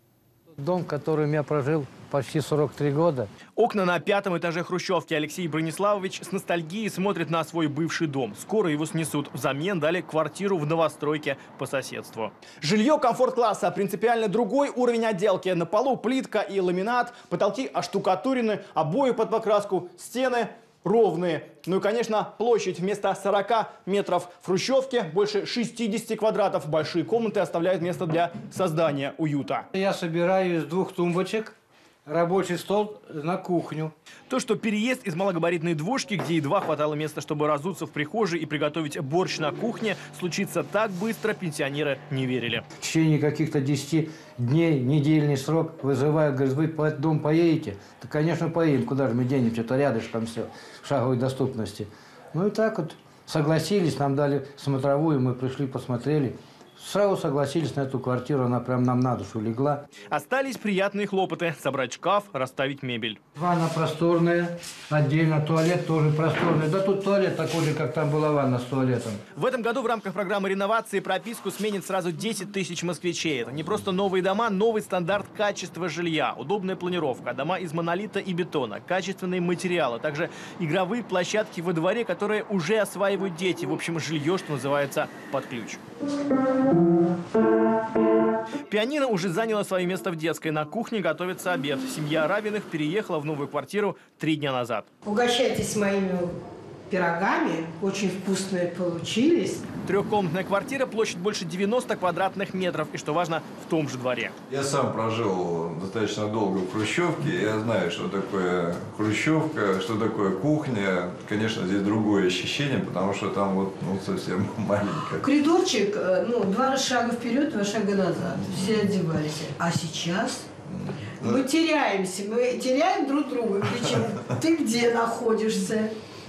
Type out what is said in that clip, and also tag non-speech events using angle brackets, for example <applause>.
Дом, в котором я прожил почти 43 года. Окна на пятом этаже Хрущевки. Алексей Брониславович с ностальгией смотрит на свой бывший дом. Скоро его снесут. Взамен дали квартиру в новостройке по соседству. Жилье комфорт-класса. Принципиально другой уровень отделки. На полу плитка и ламинат. Потолки оштукатурены. Обои под покраску. Стены ровные. Ну и, конечно, площадь вместо 40 метров в Хрущевке больше 60 квадратов. Большие комнаты оставляют место для создания уюта. Я собираю из двух тумбочек рабочий стол на кухню. То, что переезд из малогабаритной двушки, где едва хватало места, чтобы разуться в прихожей и приготовить борщ на кухне, случится так быстро, пенсионеры не верили. В течение каких-то 10 дней, недельный срок вызывают, говорят, вы по этот дом поедете? Да, конечно, поедем. Куда же мы денемся? Это рядышком все, в шаговой доступности. Ну и так вот согласились, нам дали смотровую, мы пришли, посмотрели. Сразу согласились на эту квартиру, она прям нам на душу легла. Остались приятные хлопоты. Собрать шкаф, расставить мебель. Ванна просторная, отдельно туалет тоже просторный. Да тут туалет такой же, как там была ванна с туалетом. В этом году в рамках программы реновации прописку сменит сразу 10 тысяч москвичей. Это не просто новые дома, новый стандарт качества жилья, удобная планировка, дома из монолита и бетона, качественные материалы, а также игровые площадки во дворе, которые уже осваивают дети. В общем, жилье, что называется, под ключ. Пианино уже заняло свое место в детской. На кухне готовится обед. Семья Равиных переехала в новую квартиру три дня назад. Угощайтесь моими пирогами. Очень вкусные получились. Трехкомнатная квартира, площадь больше 90 квадратных метров. И, что важно, в том же дворе. Я сам прожил достаточно долго в Хрущевке. Я знаю, что такое Хрущевка, что такое кухня. Конечно, здесь другое ощущение, потому что там вот ну, совсем <laughs> маленько. Коридорчик, э, ну, два шага вперед, два шага назад. Все одевались. А сейчас мы теряемся, мы теряем друг друга. Причем ты где находишься?